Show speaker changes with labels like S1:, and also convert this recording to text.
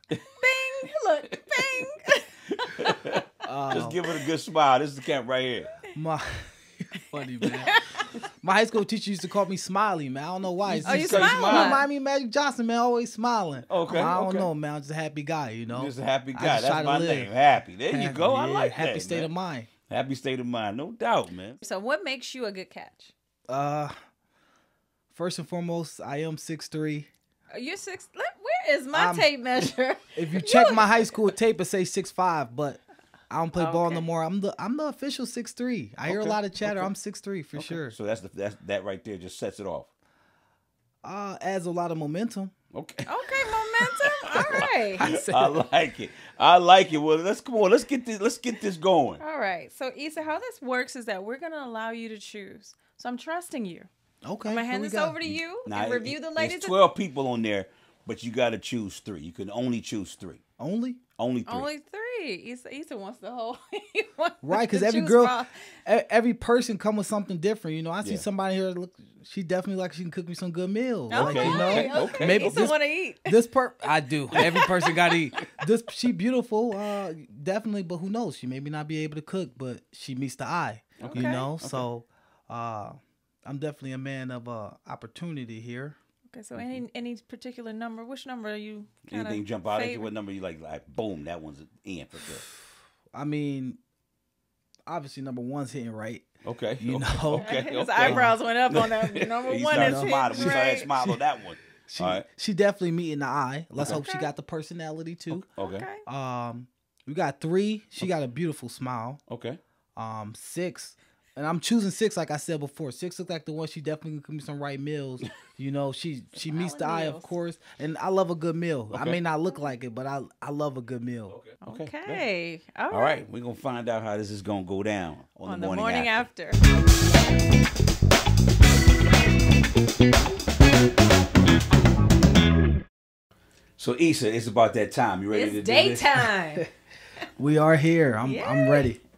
S1: Bing. Look. Bing.
S2: uh,
S3: Just give it a good smile. This is the camp right here.
S2: my funny man. My high school teacher used to call me Smiley, man. I don't know why. It's
S1: Oh, you
S2: just-
S1: smile a
S2: You remind me of Magic Johnson, man. Always smiling.
S3: Okay,
S2: I don't
S3: okay.
S2: know, man. I'm just a happy guy, you know.
S3: Just a happy guy. That's my
S2: live.
S3: name. Happy. There you
S2: Happy,
S3: go. I like
S2: happy
S3: that.
S2: state
S3: man.
S2: of mind.
S3: Happy state of mind. No doubt, man.
S1: So, what makes you a good catch?
S2: Uh, first and foremost, I am six three.
S1: You're six? Where is my
S2: I'm-
S1: tape measure?
S2: If you check my high school tape, it say six five, but I don't play ball no more. I'm the I'm the official six three. I hear a lot of chatter.
S3: okay.
S2: I'm six three for
S3: Okay.
S2: sure.
S3: So that's the that's that right there just sets it off.
S2: Uh, adds a lot of momentum.
S3: Okay.
S1: Okay, momentum. All right.
S3: I like it. I like it. Well, let's come on. Let's get this. Let's get this going.
S1: All right. So, Esa, how this works is that we're going to allow you to choose. So, I'm trusting you.
S2: Okay,
S1: I'm going to hand this
S2: go.
S1: over to you
S3: Now,
S1: and review the
S3: it-
S1: ladies.
S3: There's twelve people on there, but you got to choose three. You can only choose three.
S2: Only
S3: Only three.
S1: Only three. Esa, Esa wants the whole. wants
S2: right because every girl,
S1: from.
S2: e- every person come with something different. You know, I see
S3: Yeah.
S2: somebody here. Look, she definitely like she can cook me some good meals.
S1: Oh,
S2: like,
S3: Okay,
S2: you know,
S3: okay, okay.
S2: maybe Esa
S1: want to eat.
S2: this part I do. Every person got to eat. This she beautiful, uh, definitely. But who knows? She maybe not be able to cook, but she meets the eye.
S1: Okay.
S2: You know, so uh, I'm definitely a man of uh, opportunity here.
S1: Okay, so any any particular number? Which number are you?
S3: Anything jump out at you? What number you like? Like boom, that one's in for sure.
S2: I mean, obviously number one's hitting right.
S3: Okay.
S2: You
S3: okay,
S2: know.
S3: Okay.
S1: His
S3: okay.
S1: eyebrows went up on that. Number
S3: He
S1: one
S3: started
S1: is
S3: smiling. We saw that
S1: right.
S3: smile on that one.
S2: She
S3: All right.
S2: she definitely meeting the eye. Let's
S3: Okay.
S2: hope she got the personality too.
S3: Okay.
S1: Okay.
S2: Um, we got three. She got a beautiful smile.
S3: Okay.
S2: Um, six, and I'm choosing six. Like I said before, six looks like the one she definitely could me some right meals. You know, she she meets the
S1: Smiling
S2: eye,
S1: meals.
S2: of course, and I love a good meal. I may not look like it, but I I love a good meal.
S3: Okay.
S1: Okay. All right.
S3: All right. We're gonna find out how this is gonna go down on,
S1: On
S3: the
S1: the
S3: morning,
S1: morning
S3: after.
S1: after.
S3: So Esa, it's about that time. You ready to
S1: It's
S3: do this?
S1: daytime.
S2: We are here. I'm I'm ready.